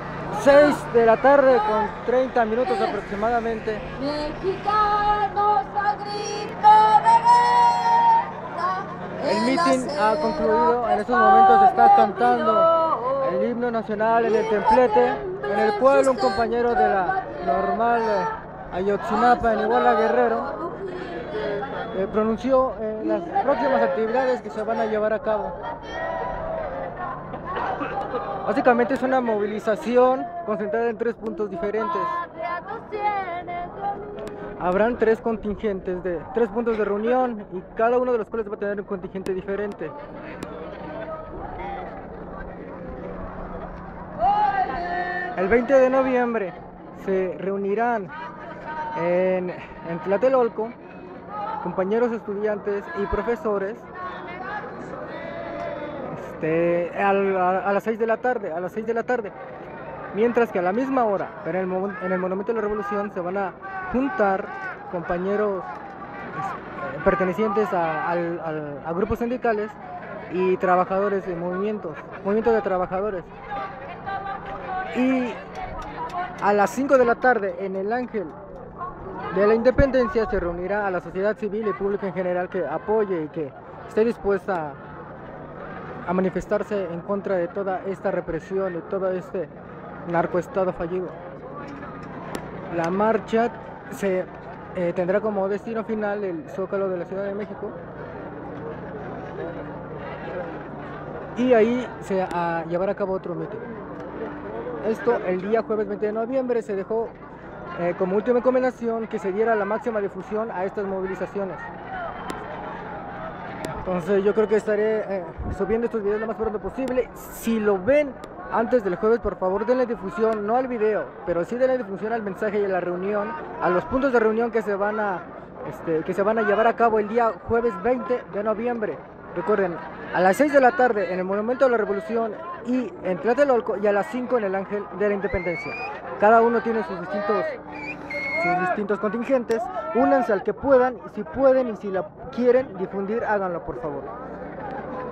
6 de la tarde con 30 minutos aproximadamente. Mexicanos a grito de guerra. El mitin ha concluido, en estos momentos se está cantando el himno nacional en el templete, en el cual un compañero de la normal eh, Ayotzinapa en Iguala Guerrero eh, pronunció eh, las próximas actividades que se van a llevar a cabo. Básicamente es una movilización concentrada en tres puntos diferentes. Habrán tres contingentes de tres puntos de reunión y cada uno de los cuales va a tener un contingente diferente. El 20 de noviembre se reunirán en, en Tlatelolco compañeros estudiantes y profesores este, a, las 6 de la tarde, a las 6 de la tarde. Mientras que a la misma hora, en el, en el Monumento de la Revolución, se van a juntar compañeros este, pertenecientes a, a, grupos sindicales y trabajadores de movimientos, movimientos de trabajadores. Y a las 5 de la tarde en el Ángel de la Independencia se reunirá a la sociedad civil y pública en general que apoye y que esté dispuesta a manifestarse en contra de toda esta represión y todo este narcoestado fallido. La marcha se eh, tendrá como destino final el Zócalo de la Ciudad de México y ahí se a llevar a cabo otro mitin. Esto el día jueves 20 de noviembre se dejó eh, como última recomendación que se diera la máxima difusión a estas movilizaciones. Entonces yo creo que estaré eh, subiendo estos videos lo más pronto posible. Si lo ven antes del jueves, por favor denle difusión, no al video, pero sí denle difusión al mensaje y a la reunión, a los puntos de reunión que se van a, este, que se van a llevar a cabo el día jueves 20 de noviembre. Recuerden, a las 6 de la tarde en el Monumento de la Revolución y en Tlatelolco y a las 5 en el Ángel de la Independencia. Cada uno tiene sus distintos, sus distintos contingentes. Únanse al que puedan si pueden y si la quieren difundir, háganlo por favor.